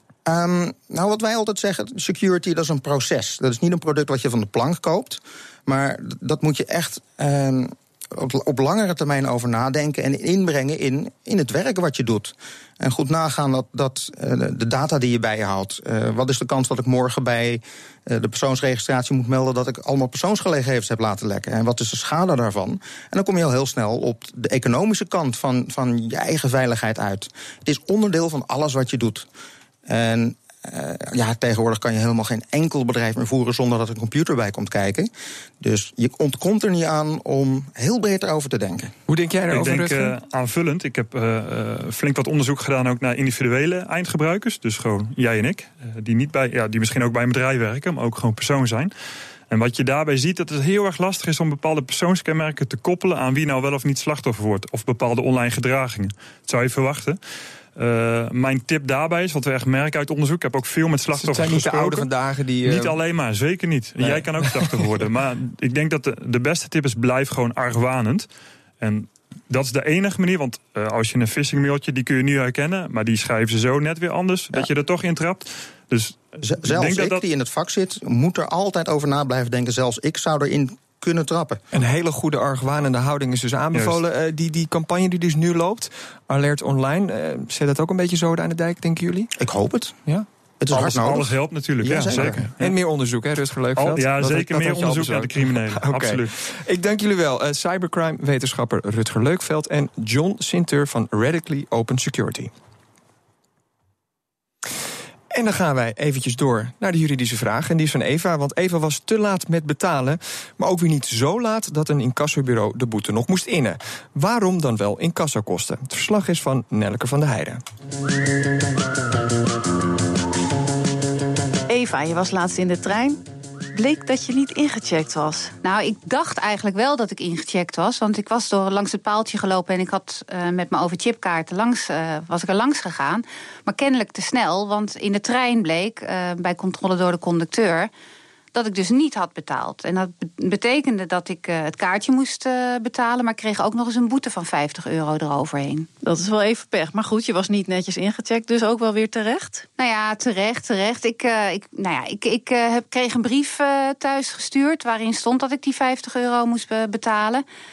Um, nou, wat wij altijd zeggen, security dat is een proces. Dat is niet een product wat je van de plank koopt. Maar dat moet je echt um, op, op, langere termijn over nadenken en inbrengen in, in het werk wat je doet. En goed nagaan dat, dat uh, de data die je bijhoudt. Uh, wat is de kans dat ik morgen bij uh, de persoonsregistratie moet melden dat ik allemaal persoonsgegevens heb laten lekken? En wat is de schade daarvan? En dan kom je al heel snel op de economische kant van, van je eigen veiligheid uit. Het is onderdeel van alles wat je doet. En uh, ja, tegenwoordig kan je helemaal geen enkel bedrijf meer voeren zonder dat er een computer bij komt kijken. Dus je ontkomt er niet aan om heel breed erover te denken. Hoe denk jij erover? Ik denk uh, aanvullend. Ik heb uh, flink wat onderzoek gedaan ook naar individuele eindgebruikers. Dus gewoon jij en ik. die, niet bij, ja, die misschien ook bij een bedrijf werken, maar ook gewoon persoon zijn. En wat je daarbij ziet, dat het heel erg lastig is om bepaalde persoonskenmerken te koppelen aan wie nou wel of niet slachtoffer wordt. Of bepaalde online gedragingen. Dat zou je verwachten. Uh, mijn tip daarbij is, wat we echt merken uit onderzoek... ik heb ook veel met slachtoffers Het zijn niet gesproken. de oude vandaag die... Uh... Niet alleen maar, zeker niet. Nee. Jij kan ook slachtoffer worden. Maar ik denk dat de, de beste tip is, blijf gewoon argwanend. En dat is de enige manier, want uh, als je een phishing mailtje... die kun je nu herkennen, maar die schrijven ze zo net weer anders... Ja. dat je er toch in trapt. Dus Zelfs ik, denk dat ik dat... die in het vak zit, moet er altijd over na blijven denken. Zelfs ik zou erin kunnen trappen. Een hele goede argwanende houding is dus aanbevolen. Uh, die, die campagne die dus nu loopt, Alert Online, uh, zet dat ook een beetje zo aan de dijk, denken jullie? Ik hoop het. Ja. Het is alles, alles helpt natuurlijk, ja, ja zeker. zeker. En meer onderzoek, hè, Rutger Leukveld? Al, ja, dat zeker dat meer onderzoek naar de criminelen, okay. absoluut. Ik dank jullie wel. Uh, cybercrime-wetenschapper Rutger Leukveld... en John Sinter van Radically Open Security. En dan gaan wij eventjes door naar de juridische vraag. En die is van Eva, want Eva was te laat met betalen... maar ook weer niet zo laat dat een incassobureau de boete nog moest innen. Waarom dan wel incassokosten? Het verslag is van Nelke van der Heijden. Eva, je was laatst in de trein bleek dat je niet ingecheckt was. Nou, ik dacht eigenlijk wel dat ik ingecheckt was. Want ik was door langs het paaltje gelopen en ik had uh, met mijn overchipkaart langs, uh, was ik er langs gegaan. Maar kennelijk te snel, want in de trein bleek uh, bij controle door de conducteur dat ik dus niet had betaald. En dat betekende dat ik uh, het kaartje moest uh, betalen... maar kreeg ook nog eens een boete van 50 euro eroverheen. Dat is wel even pech. Maar goed, je was niet netjes ingecheckt, dus ook wel weer terecht? Nou ja, terecht, terecht. Ik, uh, ik, nou ja, ik, ik heb, kreeg een brief thuis gestuurd... waarin stond dat ik die 50 euro moest betalen...